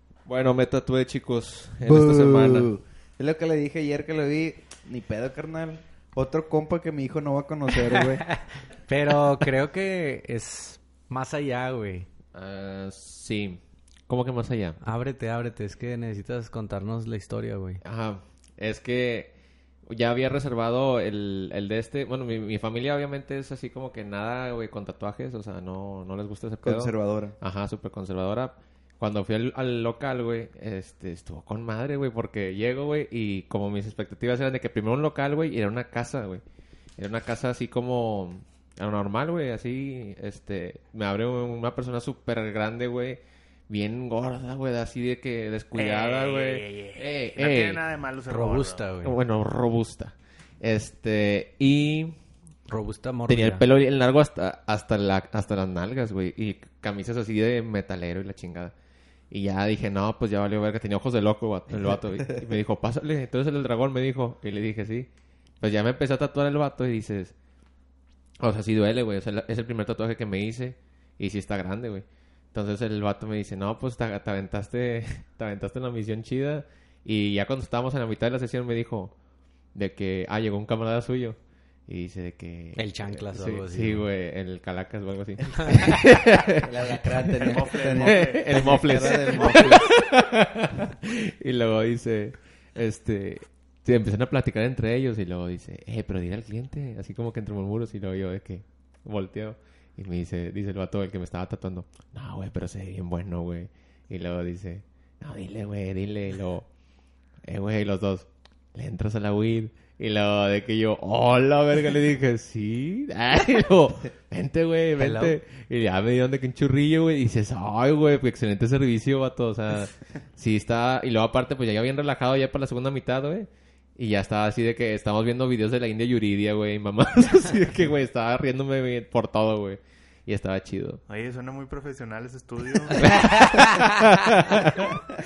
Bueno, me tatué, chicos, en Bú. esta semana. Es lo que le dije ayer que lo vi. Ni pedo, carnal. Otro compa que mi hijo no va a conocer, güey. Pero creo que es más allá, güey. Ah, sí. ¿Cómo que más allá? Ábrete, ábrete, es que necesitas contarnos la historia, güey. Ajá. Es que ya había reservado el, el de este. Bueno, mi, mi familia obviamente es así como que nada, güey, con tatuajes. O sea, no, no les gusta ese pedo. Conservadora. Ajá, súper conservadora. Cuando fui al, al local, güey, este, estuvo con madre, güey, porque llego, güey, y como mis expectativas eran de que primero un local, güey, y era una casa, güey. Era una casa así como anormal, güey, así, este, me abre una persona súper grande, güey, bien gorda, güey, así de que descuidada, Ey, güey. ey, ey, ey. Ey, No tiene ey. nada de malo ser Robusta, gordo. güey. Bueno, robusta. Este, y Robusta mórbida. Tenía el pelo bien largo hasta, hasta, la, hasta las nalgas, güey. Y camisas así de metalero y la chingada. Y ya dije, no, pues ya valió ver que tenía ojos de loco vato- el vato. Y, y me dijo, pásale. Entonces el dragón me dijo. Y le dije, sí. Pues ya me empecé a tatuar el vato y dices... O sea, sí duele, güey. O sea, la- es el primer tatuaje que me hice. Y sí está grande, güey. Entonces el vato me dice, no, pues te, te aventaste... Te aventaste en la misión chida. Y ya cuando estábamos en la mitad de la sesión me dijo... De que... Ah, llegó un camarada suyo. Y dice de que... El chanclas o Sí, algo así, Sí, ¿no? güey. El calacas o algo así. El alacrán tenía- El mofle, tenía- el mofle. el mofles. cara del mofles. y luego dice, este, sí, empiezan a platicar entre ellos y luego dice, eh, pero dile al cliente, así como que entre murmuros y luego yo de que volteo y me dice, dice el vato el que me estaba tatuando, no, güey, pero se ve bien bueno, güey. Y luego dice, no, dile, güey, dile, y luego, eh, güey, los dos, le entras a la weed. Y luego de que yo, hola, verga, le dije, sí. Ay, y luego, vente, güey, vente. Y ya me dieron de que un churrillo, güey. Y dices, ay, güey, pues, excelente servicio, vato. O sea, sí está. Y luego, aparte, pues ya bien relajado ya para la segunda mitad, güey. Y ya estaba así de que estamos viendo videos de la India Yuridia, güey, y mamás. así de que, güey, estaba riéndome güey, por todo, güey. Y estaba chido. Oye, suena muy profesional ese estudio.